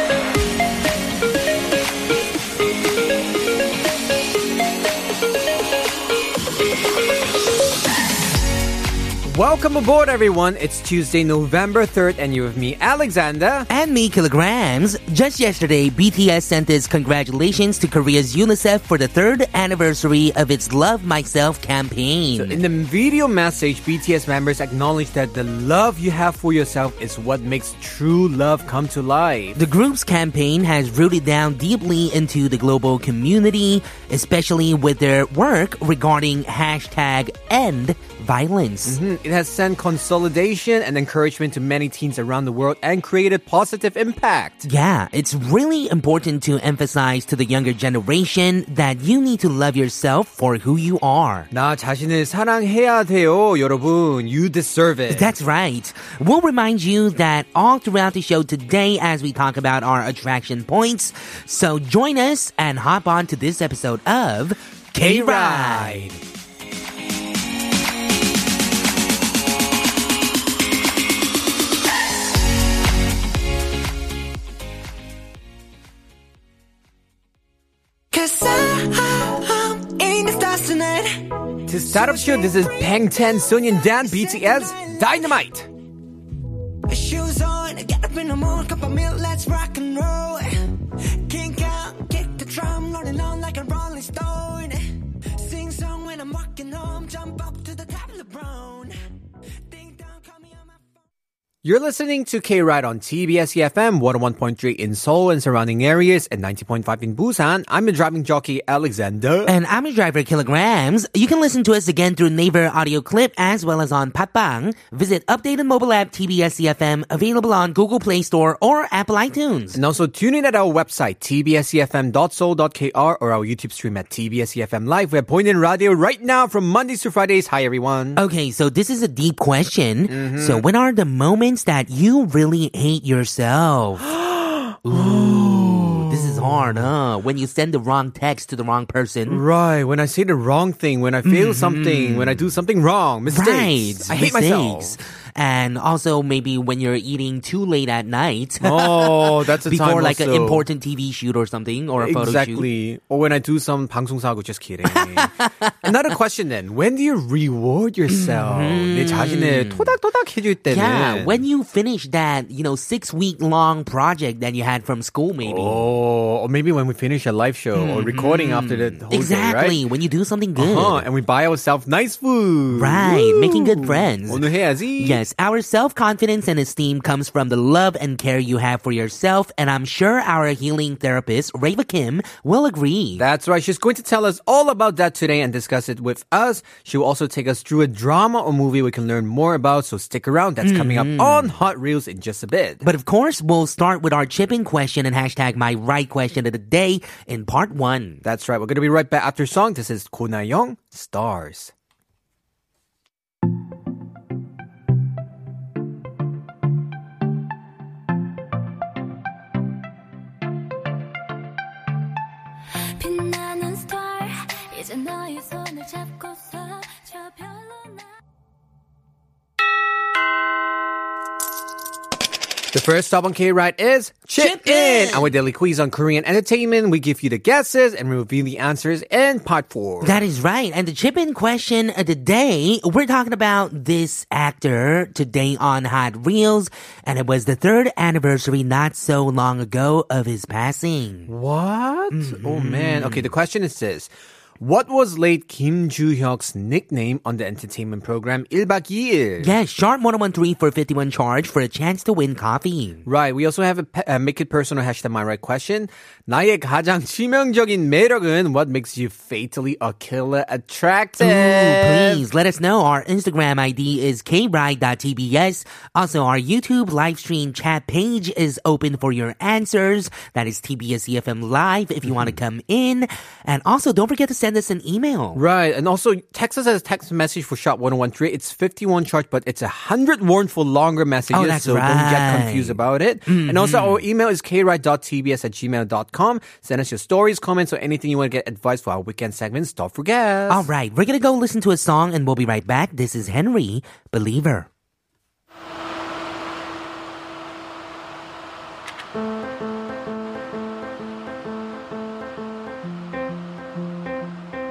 Welcome aboard, everyone. It's Tuesday, November 3rd, and you have me, Alexander. And me, kilograms. Just yesterday, BTS sent its congratulations to Korea's UNICEF for the third anniversary of its Love Myself campaign. In the video message, BTS members acknowledge that the love you have for yourself is what makes true love come to life. the group's campaign has rooted down deeply into the global community, especially with their work regarding hashtag end violence. Mm, It has sent consolidation and encouragement to many teens around the world and created positive impact. Yeah, it's really important to emphasize to the younger generation that you need to love yourself for who you are. 나 자신을 사랑해야 돼요, 여러분. You deserve it. That's right. We'll remind you that all throughout the show today as we talk about our attraction points. So join us and hop on to this episode of K Ride. K-Ride. Cause I'm in the stars tonight. To start off the show, this is Bang 10, Sunyeon Dan, BTS, Dynamite. Shoes on, get up in the morning, cup of milk, let's rock and roll. Kick out, kick the drum, rolling on like a rolling stone. Sing song when I'm walking home, jump up to the top of the brown. Ding dong, call me on my phone. You're listening to K Ride on TBS EFM 101.3 in Seoul and surrounding areas and 90.5 in Busan. I'm your driving jockey Alexander. And I'm your driver, Kilograms. You can listen to us again through Naver audio clip as well as on Patbang. Visit updated mobile app TBS EFM, available on Google Play Store or Apple iTunes. and also tune in at our website E tbsefm.soul.kr or our YouTube stream at tbsefm E live. We're pointing radio right now from Mondays to Fridays. Hi everyone. Okay, so this is a deep question. Mm-hmm. So, when are the moments that you really hate yourself? Ooh, this is hard, huh? When you send the wrong text to the wrong person. Right, when I say the wrong thing, when I Mm-hmm. fail something, when I do something wrong, mistakes. I hate myself. mistakes. And also, maybe when you're eating too late at night. Oh, that's a Before time like an also. important TV shoot or something or a photo shoot. Exactly. Or when I do some 방송사고, just kidding. Another question then. When do you reward yourself? 내 자신을 토닥토닥 해줄 때는. Mm-hmm. Yeah, when you finish that, you know, six week long project that you had from school, maybe. Oh, or maybe when we finish a live show or recording after the whole Mm-hmm. exactly, day, right? when you do something good. Uh-huh, and we buy ourselves nice food. Right, Woo! making good friends. 오늘 해야지. Yes, our self confidence and esteem comes from the love and care you have for yourself, and I'm sure our healing therapist, Reva Kim, will agree. That's right. She's going to tell us all about that today and discuss it with us. She will also take us through a drama or movie we can learn more about. So stick around. That's coming up Mm-hmm. on Hot Reels in just a bit. but of course, we'll start with our chip in question and hashtag my right question of the day in part one. That's right. We're going to be right back after song. This is Ko Na Young Stars. 빛나는 스타 이제 너의 손을 잡고서 저 별로 나 The first stop on K Ride is Chip, Chip In. In, our daily quiz on Korean entertainment. We give you the guesses and reveal the answers in part four. That is right. And the chip in question of the day, we're talking about this actor today on Hot Reels, and it was the third anniversary not so long ago of his passing. Mm-hmm. what? Mm-hmm. Oh man. Okay, the question is this. What was late Kim Joo Hyuk's nickname on the entertainment program 1박 2일? Yes, sharp 1013 for 51 charge for a chance to win coffee. Right. We also have a pe- uh, make it personal hashtag my right question. 나의 가장 치명적인 매력은 what makes you fatally a killer attractive? Ooh, please let us know. Our Instagram ID is kride.tbs. Also, our YouTube live stream chat page is open for your E answers. That is TBS EFM Live if you want to come in. And also, don't forget to send send us an email. Right. And also, Texas has a text message for Shop 1013. It's 51 charge, but it's 100 won for longer messages. Oh, that's so don't get right. Mm-hmm. confused about it. And also, our email is kride.tbs at gmail.com. Send us your stories, comments, or anything you want to get advice for our weekend segments. Don't forget. All right, we're gonna go listen to a song and we'll be right back. This is Henry, Believer.